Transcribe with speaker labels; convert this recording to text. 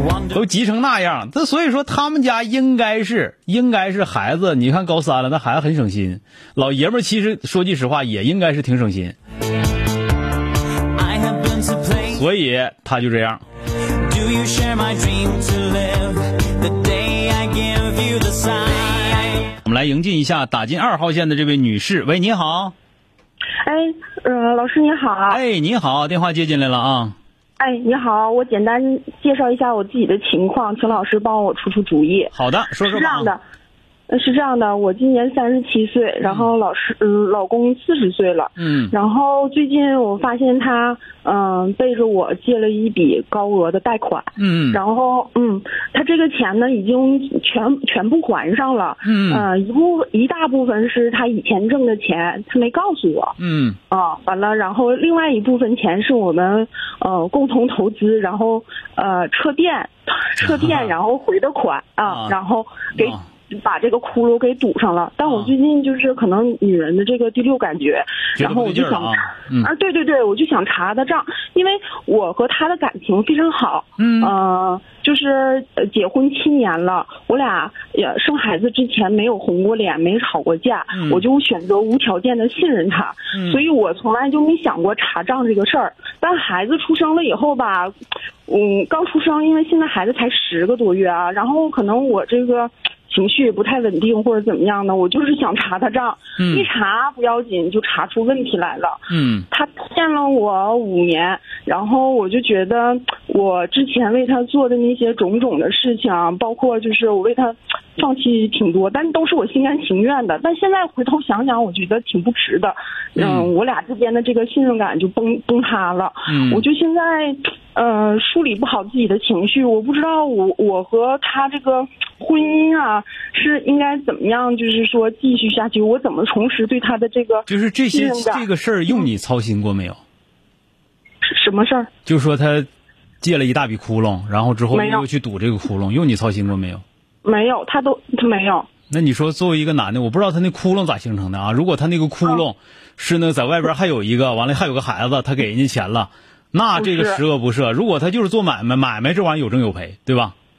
Speaker 1: 都急成那样，这所以说他们家应该是应该是孩子，你看高三了，那孩子很省心。老爷们儿其实说句实话，也应该是挺省心，
Speaker 2: I have been to play.
Speaker 1: 所以他就这样。
Speaker 2: Do you share my dream to live? The day I give you the sign.
Speaker 1: 我们来迎进一下打进二号线的这位女士，喂，你好，
Speaker 3: 哎，呃，老师你好，
Speaker 1: 哎，你好，电话接进来了啊，
Speaker 3: 哎，你好，我简单介绍一下我自己的情况，请老师帮我出出主意。
Speaker 1: 好的，说说
Speaker 3: 是这样
Speaker 1: 吧
Speaker 3: 的
Speaker 1: 啊，，
Speaker 3: 呃是这样的，我今年三十七岁，然后老师，嗯，老公四十岁了，
Speaker 1: 嗯
Speaker 3: 然后最近我发现他，嗯、背着我借了一笔高额的贷款，
Speaker 1: 嗯
Speaker 3: 然后，嗯，他这个钱呢已经全全部还上了，
Speaker 1: 嗯
Speaker 3: 呃，一部一大部分是他以前挣的钱，他没告诉我，
Speaker 1: 嗯
Speaker 3: 啊，完了，然后另外一部分钱是我们呃共同投资，然后呃车店车店然后回的款
Speaker 1: 啊
Speaker 3: 啊，然后给、
Speaker 1: 啊
Speaker 3: 把这个窟窿给堵上了。但我
Speaker 1: 啊
Speaker 3: 最近就是可能女人的这个第六感觉，
Speaker 1: 觉得
Speaker 3: 然后
Speaker 1: 不对
Speaker 3: 我
Speaker 1: 劲
Speaker 3: 就
Speaker 1: 儿
Speaker 3: 想
Speaker 1: 啊嗯
Speaker 3: 啊，对对对，我就想查他账，因为我和他的感情非常好，
Speaker 1: 嗯
Speaker 3: 呃，就是呃结婚七年了，我俩也生孩子之前没有红过脸，没吵过架，
Speaker 1: 嗯
Speaker 3: 我就选择无条件的信任他，
Speaker 1: 嗯
Speaker 3: 所以我从来就没想过查账这个事儿。但孩子出生了以后吧，嗯，刚出生，因为现在孩子才十个多月啊，然后可能我这个。情绪不太稳定或者怎么样呢？我就是想查他账，
Speaker 1: 嗯
Speaker 3: 一查不要紧，就查出问题来了。
Speaker 1: 嗯
Speaker 3: 他骗了我五年，然后我就觉得我之前为他做的那些种种的事情啊，包括就是我为他放弃挺多，但都是我心甘情愿的。但现在回头想想，我觉得挺不值的。
Speaker 1: 嗯
Speaker 3: 嗯，我俩之间的这个信任感就崩崩塌了。
Speaker 1: 嗯
Speaker 3: 我就现在，呃，梳理不好自己的情绪，我不知道我我和他这个婚姻啊是应该怎么样，就是说继续下去，我怎么重拾对他的这个
Speaker 1: 就是这
Speaker 3: 信
Speaker 1: 些
Speaker 3: 任感
Speaker 1: 这个事儿用你操心过没有？
Speaker 3: 是什么事儿？
Speaker 1: 就说他借了一大笔窟窿，然后之后
Speaker 3: 没有
Speaker 1: 又去堵这个窟窿，用你操心过没有？
Speaker 3: 没有，他都他没有。
Speaker 1: 那你说，作为一个男的，我不知道他那窟窿咋形成的啊？如果他那个窟窿
Speaker 3: 哦
Speaker 1: 是呢，在外边还有一个，完了还有个孩子，他给人家钱了，那这
Speaker 3: 不
Speaker 1: 个
Speaker 3: 是
Speaker 1: 十恶不赦。如果他就是做买卖，买卖这玩意儿有挣有赔，对吧？